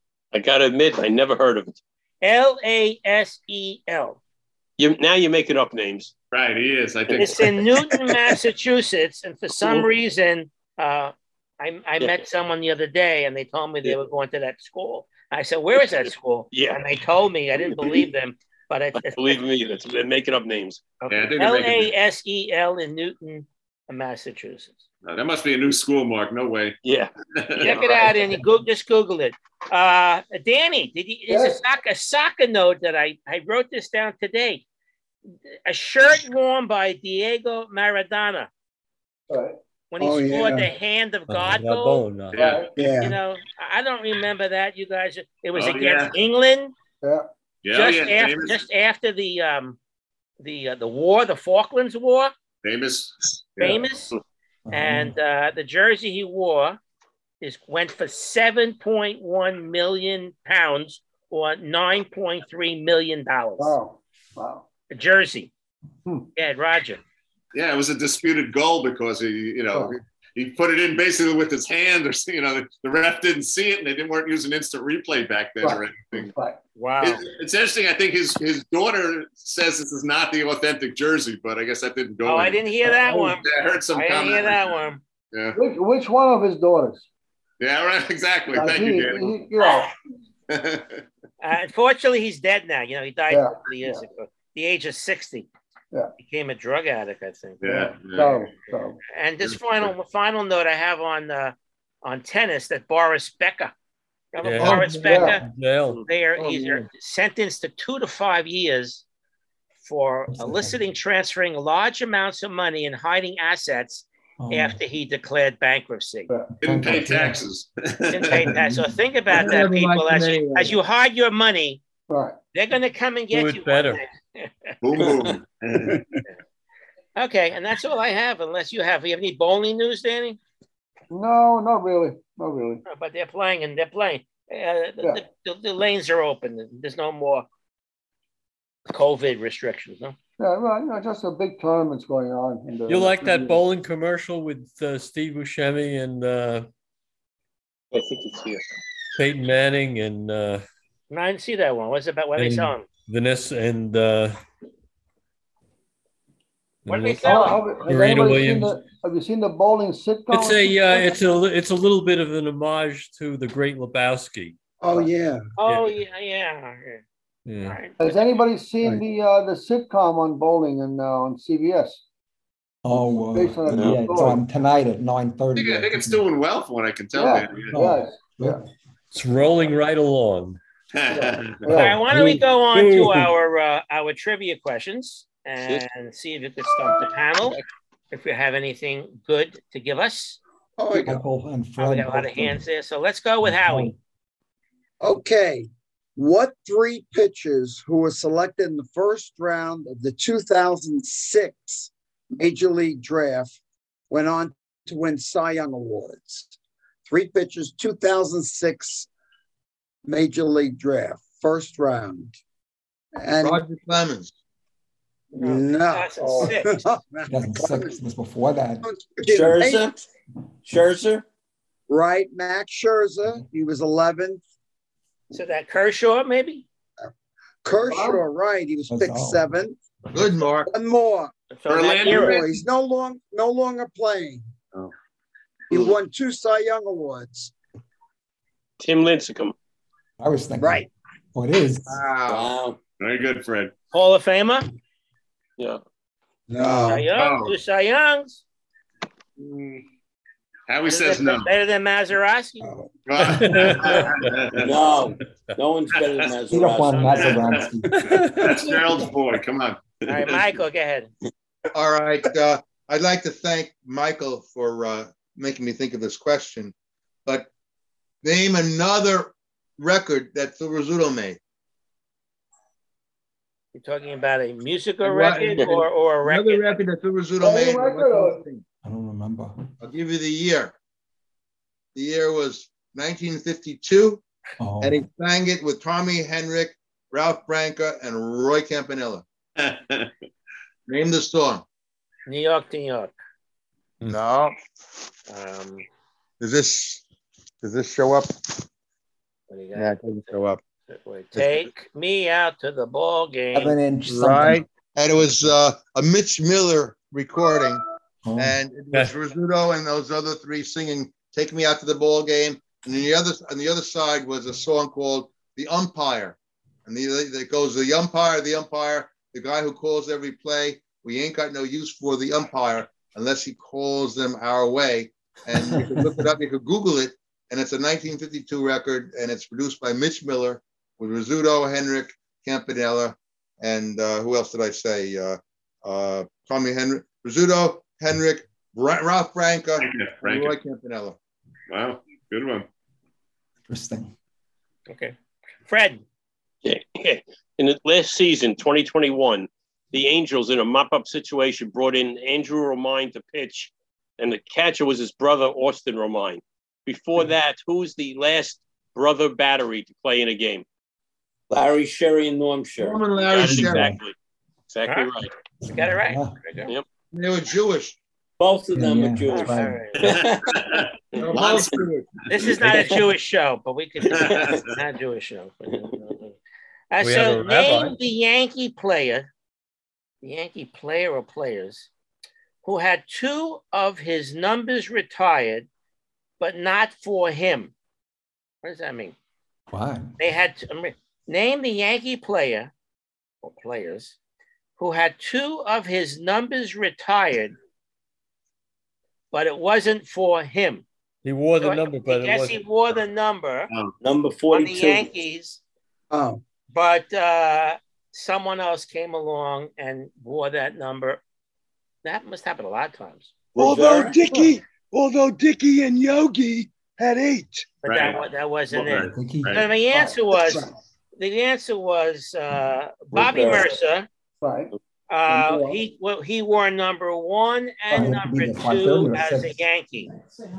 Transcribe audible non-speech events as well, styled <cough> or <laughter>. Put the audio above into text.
I gotta admit, I never heard of it. L A S E L. You now you're making up names. Right, he is. I think It's in <laughs> Newton, Massachusetts, and for some reason, uh, I, I met someone the other day, and they told me they were going to that school. I said, "Where is that school?" <laughs> Yeah. and they told me. I didn't believe them, but it, it's <laughs> Believe me, they're making up names. Yeah, I think they're L making A S E L in Newton, Massachusetts. Uh, that must be a new school, Mark. No way. Yeah. <laughs> Check it out, and you go, just Google it. Uh, Danny, did you? It's a soccer, a soccer note that I I wrote this down today. A shirt worn by Diego Maradona Right. when he Oh, scored yeah. the hand of God La goal. Bona. Yeah. You know, I don't remember that. You guys, it was Oh, against England Yeah. Yeah, just yeah. after famous. just after the um the uh, the war, the Falklands War, famous. Yeah. famous, and uh, the jersey he wore is went for seven point one million pounds or nine point three million dollars. Wow. Wow. A jersey. Hmm. Yeah, Roger. Yeah, it was a disputed goal because he, you know, Oh. He put it in basically with his hand, or <laughs> you know, the, the ref didn't see it, and they didn't weren't using instant replay back then or anything. Right. Wow. It- it's interesting. I think his his daughter says this is not the authentic jersey, but I guess that didn't go. Oh, I didn't hear that one. Yeah, I heard some I didn't comment hear like that one. Yeah, Which, which one of his daughters? yeah, right. <laughs> Exactly. Uh, Thank he- you, Danny. he- you know, <laughs> Uh, unfortunately, he's dead now. You know, he died Yeah, a couple of years ago, the age of 60. Yeah. Became a drug addict, I think. yeah, yeah. so, so. And this final final note I have on uh, on tennis that Boris Becker. Remember Yeah. Boris Becker? Jail. They are Oh, he's yeah. sentenced to two to five years for eliciting, transferring large amounts of money and hiding assets Oh, after he declared bankruptcy. Didn't pay taxes. Didn't pay that. <laughs> So think about that, people. likes As you, anyway. as you hide your money, Right. they're going to come and Do get it you. one better. Day. boom, boom. <laughs> Okay, and that's all I have. Unless you have, you have any bowling news, Danny? No, not really. Not really. No, but they're playing and they're playing. Uh, the, Yeah. the, the, the lanes are open. There's no more COVID restrictions. No. Yeah, right. No, just a big tournaments going on. in the- You like that bowling commercial with uh, Steve Buscemi and uh, I think it's here. Peyton Manning and uh, No, I didn't see that one. What's it about? What are they And- selling? Vanessa and uh, What are and they what- selling? Oh, have, has Serena anybody seen Williams. the, have you seen the bowling sitcom? It's a uh, it's a it's a little bit of an homage to the Great Lebowski. Oh, yeah. Oh yeah, yeah. yeah. Yeah. right. Has anybody seen Right. the uh, the sitcom on bowling and uh, on CBS? Oh, uh, Based on a yeah, true it's on tonight at nine I think, I think it's doing well from what I can tell. Yeah. man. Oh. Yes. Yeah. It's rolling right along. Yeah. <laughs> All right. Why don't we go on to <laughs> our uh, our trivia questions and see if you could stump the panel. If you have anything good to give us, Oh, I got Michael and oh, we got a lot of hands there. So let's go with Howie. Okay. What three pitchers who were selected in the first round of the 2006 Major League Draft went on to win Cy Young Awards? Three pitchers, 2006 Major League Draft, first round. And Roger Clemens. no. That's a six. <laughs> 2006 was before that. Scherzer? Scherzer? Right, Max Scherzer. He was 11th. So that Kershaw, maybe. Kershaw, right? He was That's picked all. seventh. Good, Mark. One more. So that Verlander. era. Oh, he's no long, no longer playing. Oh. He won two Cy Young awards. Tim Lincecum. I was thinking. Right. Oh, it is. Wow. Wow. Very good, Fred. Hall of Famer. Yeah. Cy Young. Oh. Two Cy Youngs. Howie says no. Better than Maserati. Oh. <laughs> No, no one's better than Peter Juan Maserati. That's Gerald's boy. Come on. All right, Michael, go ahead. All right. Uh, I'd like to thank Michael for uh, making me think of this question. But name another record that Phil Rizzuto made. You're talking about a musical And record what- or, or a record? Another record? record that Phil Rizzuto made. record I don't remember. I'll give you the year. The year was 1952, Oh, and he sang it with Tommy Henrich, Ralph Branca, and Roy Campanella. <laughs> Name the song. New York, New York. No. Um, Does this does this show up? What do you got? Yeah, it doesn't show up. Wait, Take me out to the ball game. seven inch something. Right. And it was uh, a Mitch Miller recording, Oh. and it was Rizzuto and those other three singing "Take Me Out to the Ball Game." And then the other on the other side was a song called "The Umpire," and the it goes the umpire, the umpire, the guy who calls every play. We ain't got no use for the umpire unless he calls them our way. And you can look it up. You can Google it, and it's a 1952 record, and it's produced by Mitch Miller with Rizzuto, Henrich, Campanella, and uh, who else did I say? Uh, uh, Tommy Henrich, Rizzuto, Henrich, Ra- Ralph Branca, and Roy Campanella. Wow, good one. Interesting. Okay. Fred. <clears throat> In the last season, 2021, the Angels, in a mop up situation, brought in Andrew Romine to pitch, and the catcher was his brother, Austin Romine. Before that, who's the last brother battery to play in a game? Larry Sherry and Norm Sherry. Norman Larry Got it Sherry. exactly. Exactly Huh? right. You got it right. Yeah. Yep. They were Jewish. Both of them yeah, are Jewish. that's All right. right. Were Lots both of- Jewish. This is not a Jewish show, but we could not a Jewish show. Uh, so have a rabbi. name the Yankee player, the Yankee player or players who had two of his numbers retired, but not for him. What does that mean? Why? They had to, I mean, name the Yankee player or players who had two of his numbers retired, but it wasn't for him. He wore the So number, I but it guess wasn't. he wore the number Number on the Yankees, Oh, but uh, someone else came along and wore that number. That must happen a lot of times. Oh. Although Rivera? Dickey, although Dickey and Yogi had eight. But Right. that, that wasn't Right. it. I Right. The answer was the answer was uh, Bobby Rivera. Murcer. Right. Uh, he well, he wore number one and Right, number it'd be the 530 two as a. Yankee.